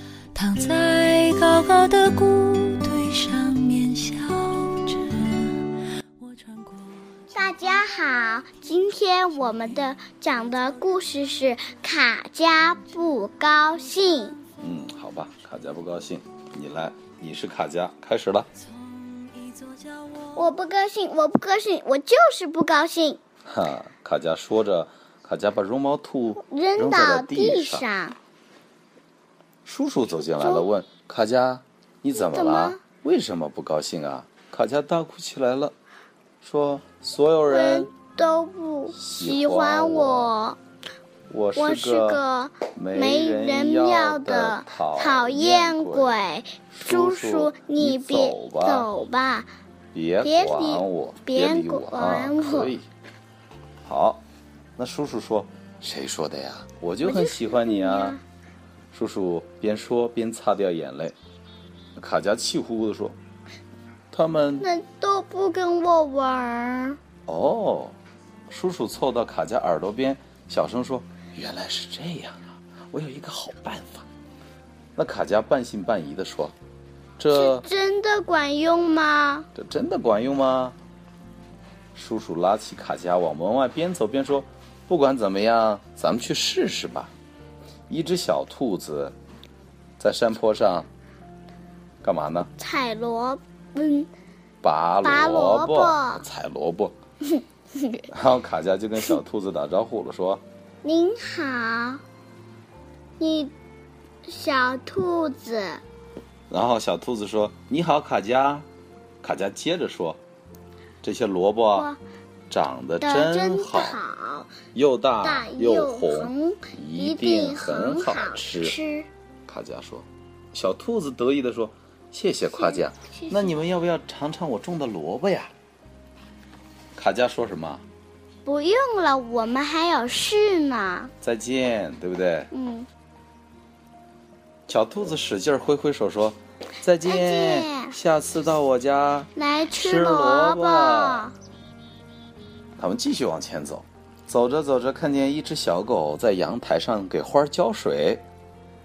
躺在高高的谷堆上面笑着。我穿过。大家好，今天我们的讲的故事是《卡加不高兴》。嗯，好吧，卡佳不高兴，你来，你是卡佳，开始了。从一座角落我不高兴，我不高兴，我就是不高兴。哈，卡佳说着，卡佳把绒毛兔扔扔在到了地上。上，叔叔走进来了，问卡佳：“你怎么怎了么？为什么不高兴啊？”卡佳大哭起来了，说：“所有人，都不喜喜欢欢我我，我是我是个没没人人要要的的讨讨厌厌鬼，鬼。叔叔叔叔，你你别走吧走吧，别别管理我，别理我啊管！”我可以。好，那叔叔说：“谁说的呀？我就很喜欢你啊！”叔叔边说边擦掉眼泪。卡佳气呼呼地说：“他们那都不跟我玩儿。哦，叔叔凑到卡佳耳朵边，小声说：“原来是这样啊，我有一个好办法。”那卡佳半信半疑地说：“这真的管用吗？这真的管用吗？”叔叔拉起卡佳往门外边走边说：“不管怎么样，咱们去试试吧。”一只小兔子在山坡上干嘛呢？采萝，嗯，拔拔萝萝卜卜、采萝卜。然后卡佳就跟小兔子打招呼了，说。 您好，你小兔子，然后小兔子说：“你好，卡佳。”卡佳接着说：“这些萝卜哇长得的啊真好，好，又大大又红。红，一一定定很很好好吃吃。”卡佳说：“小兔子得意地说：‘谢谢夸奖，谢谢那你们要不要尝尝我种的萝卜呀？’”卡佳说什么？不用了，我们还有事呢。再见，对不对？嗯，小兔子使劲儿挥挥手说：“再见，见下次到我家来吃吃萝萝卜他们继续往前走，走着走着，看见一只小狗在阳台上给花儿浇水，